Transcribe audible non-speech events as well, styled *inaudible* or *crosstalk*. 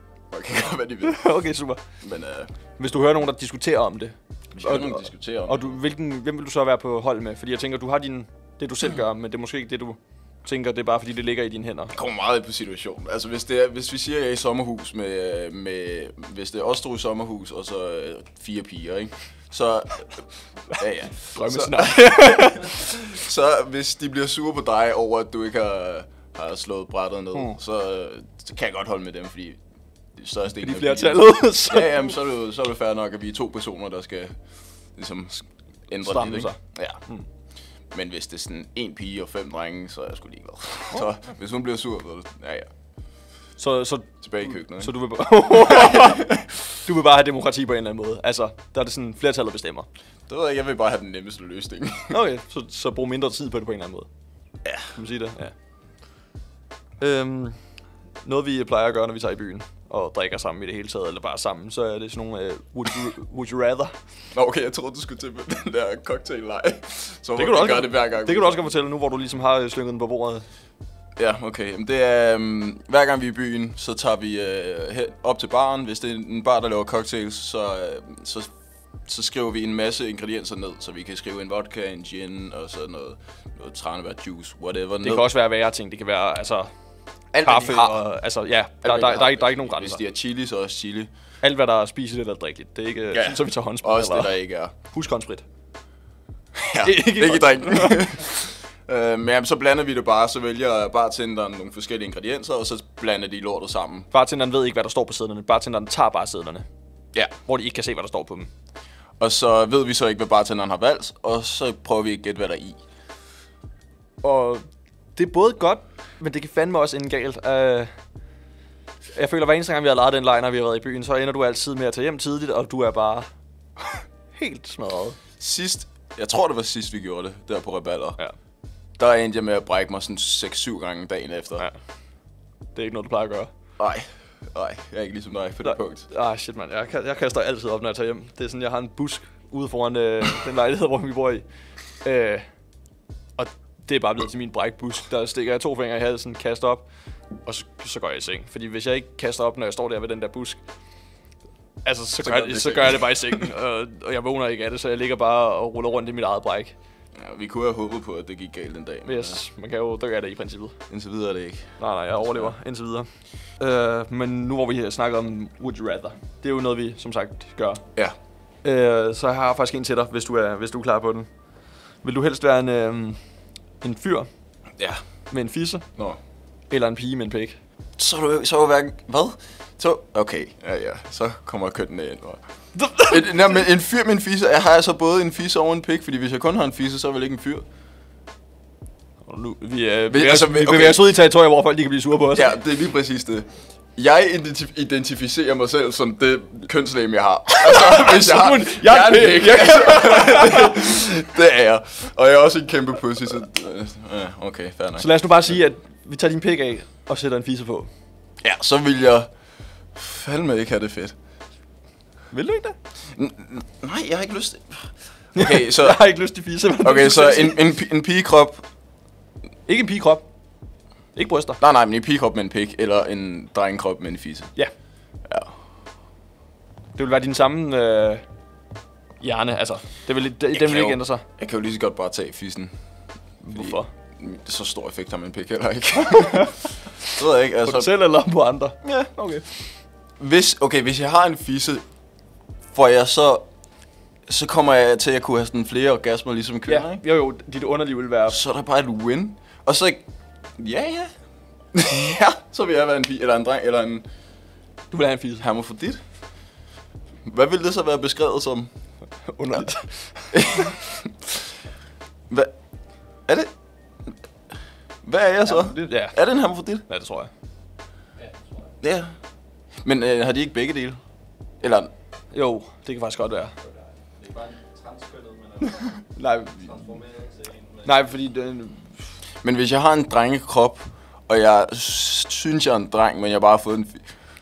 Folk kan gøre, hvad de vil, okay, super. men øh, Hvis du hører nogen, der diskuterer om det, vi skal Og- ikke nogen diskutere om og du, hvilken, hvem vil du så være på hold med? Fordi jeg tænker, du har din, det, du selv gør, men det er måske ikke det, du tænker, det er bare fordi, det ligger i dine hænder. kommer meget på situationen. Altså hvis, det er, hvis vi siger, at jeg er i sommerhus med, øh, med hvis det er os to i sommerhus, og så øh, fire piger, ikke? Så, ja, ja. Så, *laughs* så hvis de bliver sure på dig over, at du ikke har, har slået brættet ned, Hmm. hmm. så, øh, så kan jeg godt holde med dem, fordi det største Fordi flertallet, så- Ja, jamen, så er det jo så er det fair nok, at vi er to personer, der skal ligesom s- ændre Stramme lidt, ikke? sig. Ja. Hmm. Men hvis det er sådan en pige og fem drenge, så er jeg sgu ligeglad. Så hvis hun bliver sur, så ja, ja. Så, så, Tilbage i køkkenet, så ikke? du vil bare... *laughs* du vil bare have demokrati på en eller anden måde. Altså, der er det sådan, flertallet bestemmer. Det ved jeg, ikke, jeg vil bare have den nemmeste *laughs* løsning. Okay, så, så brug mindre tid på det på en eller anden måde. Ja. Kan man sige det? Ja. Øhm, Noget, vi plejer at gøre, når vi tager i byen og drikker sammen i det hele taget, eller bare sammen, så er det sådan nogle uh, would, you, would you rather. Nå, okay, jeg troede, du skulle til den der cocktail-leg. *laughs* Så Det kan, du også, gøre det hver gang. det kan du også godt fortælle nu, hvor du ligesom har øh, slynget den på bordet. Ja, okay. Jamen, det er, um, hver gang vi er i byen, så tager vi øh, hen, op til baren. Hvis det er en bar, der laver cocktails, så, øh, så, så skriver vi en masse ingredienser ned. Så vi kan skrive en vodka, en gin og sådan noget, noget tranebær juice, whatever. Det kan også være værre ting. Det kan være, altså, alt, hvad de kaffe har. og... Altså, ja, der, Alt, der, hvad der, de der, har. er ikke, der er ikke nogen Hvis grænser. de er chili, så også chili. Alt, hvad der er spiseligt eller drikkeligt, det er ikke ja. så vi tager håndsprit. Også eller... det, der ikke er. Husk håndsprit. Ja, Ikke i ikke, ikke i drinken. drinken. *laughs* øh, men jamen, så blander vi det bare, så vælger bartenderen nogle forskellige ingredienser, og så blander de lortet sammen. Bartenderen ved ikke, hvad der står på sæderne. Bartenderen tager bare sæderne, Ja, hvor de ikke kan se, hvad der står på dem. og så ved vi så ikke, hvad bartenderen har valgt, og så prøver vi at gætte, hvad der er i. Og det er både godt, men det kan fandme også ende galt. Uh, jeg føler, hver eneste gang, vi har lejet den lejr, når vi har været i byen, så ender du altid med at tage hjem tidligt, og du er bare *laughs* helt smadret. Sidst, jeg tror det var sidst, vi gjorde det, der på Reballer, Ja. der endte jeg med at brække mig sådan 6-7 gange dagen efter. Ja. Det er ikke noget, du plejer at gøre. Nej, nej, jeg er ikke ligesom dig på det punkt. Ah, shit, mand. Jeg, ka- jeg kaster altid op, når jeg tager hjem. Det er sådan, jeg har en busk ude foran øh, *laughs* den lejlighed, hvor vi bor i. Øh, og det er bare blevet til min brækbusk. Der stikker jeg to fingre i halsen, kaster op, og så, så går jeg i seng. Fordi hvis jeg ikke kaster op, når jeg står der ved den der busk, altså, så, så, gør, gør jeg, du det det, i så sengen. gør jeg det bare i sengen. *laughs* Og, og jeg vågner ikke af det, så jeg ligger bare og ruller rundt i mit eget bræk. Ja, vi kunne have håbet på, at det gik galt den dag, men yes. Yes, man kan jo dø af det i princippet. ja, indtil videre er det ikke. Nej, nej, jeg overlever indtil videre. Øh, men nu hvor vi snakker om Would You Rather, det er jo noget, vi som sagt gør Ja, Øh, så jeg har faktisk en til dig, hvis du er, hvis du er klar på den. Vil du helst være en, øh, en fyr ja, med en fisse, nå. eller en pige med en pik? Så er du, så er du hverken... Hvad? Så... Okay, ja, ja. Så kommer kønnene ind. Og... *laughs* en, nej, men en fyr med en fisse, har jeg så både en fisse og en pik? Fordi hvis jeg kun har en fisse, så er jeg vel ikke en fyr? Og Nu, vi, øh, Vi- bevæger, altså, altså, vi okay. bevæger os ud i territorier, hvor folk de kan blive sure på os. Ja, det er lige præcis det. Jeg identif- identificerer mig selv som det kønslæge, jeg *laughs* har. Altså, hvis jeg har... Hun, jeg er en pik. *laughs* det er jeg. Og jeg er også en kæmpe pussy, så... Ja, okay, fair nok. Så lad os nu bare sige, at vi tager din pik af og sætter en fisse på. Ja, så vil jeg... Fandme ikke have det fedt. Vil du ikke det? Nej, jeg har ikke lyst til... Okay, så... *laughs* Jeg har ikke lyst til fisse. men- Okay, så en, en, pi- en pigekrop... Ikke en pigekrop. Ikke bryster. Nej, nej, men en pigekrop med en pik, eller en drengekrop med en fisse. Ja. Ja. Det vil være din samme øh, hjerne, altså. Det vil, det, den kan vil ikke jo- ændre sig. Jeg kan jo lige så godt bare tage fissen. Hvorfor? Så stor effekt har min pik heller *laughs* ikke. det ved jeg ikke, På dig altså... selv eller på andre? Ja, okay. Hvis, okay, hvis jeg har en fisse, får jeg så... Så kommer jeg til at kunne have sådan flere orgasmer ligesom kvinder, Ja, ikke? jo jo, dit underliv vil være Så er der bare et win. Og så... Ja, ja. *laughs* ja, så vil jeg være en pige, eller en dreng, eller en Du vil have en fise. hermofrodit. Hvad vil det så være beskrevet som? Underligt. *laughs* Hvad? Er det? Hvad er jeg så? Ja, det, *laughs* ja. Er det en hermafrodit? ja, det tror jeg. Ja. Men øh, har de ikke begge dele? Eller... Jo, det kan faktisk godt være. Det er bare en transkønnet, men altså Nej, transformeret til en med nej fordi den, Men hvis jeg har en drengekrop, og jeg s- synes, jeg er en dreng, men jeg bare har fået en... Fi-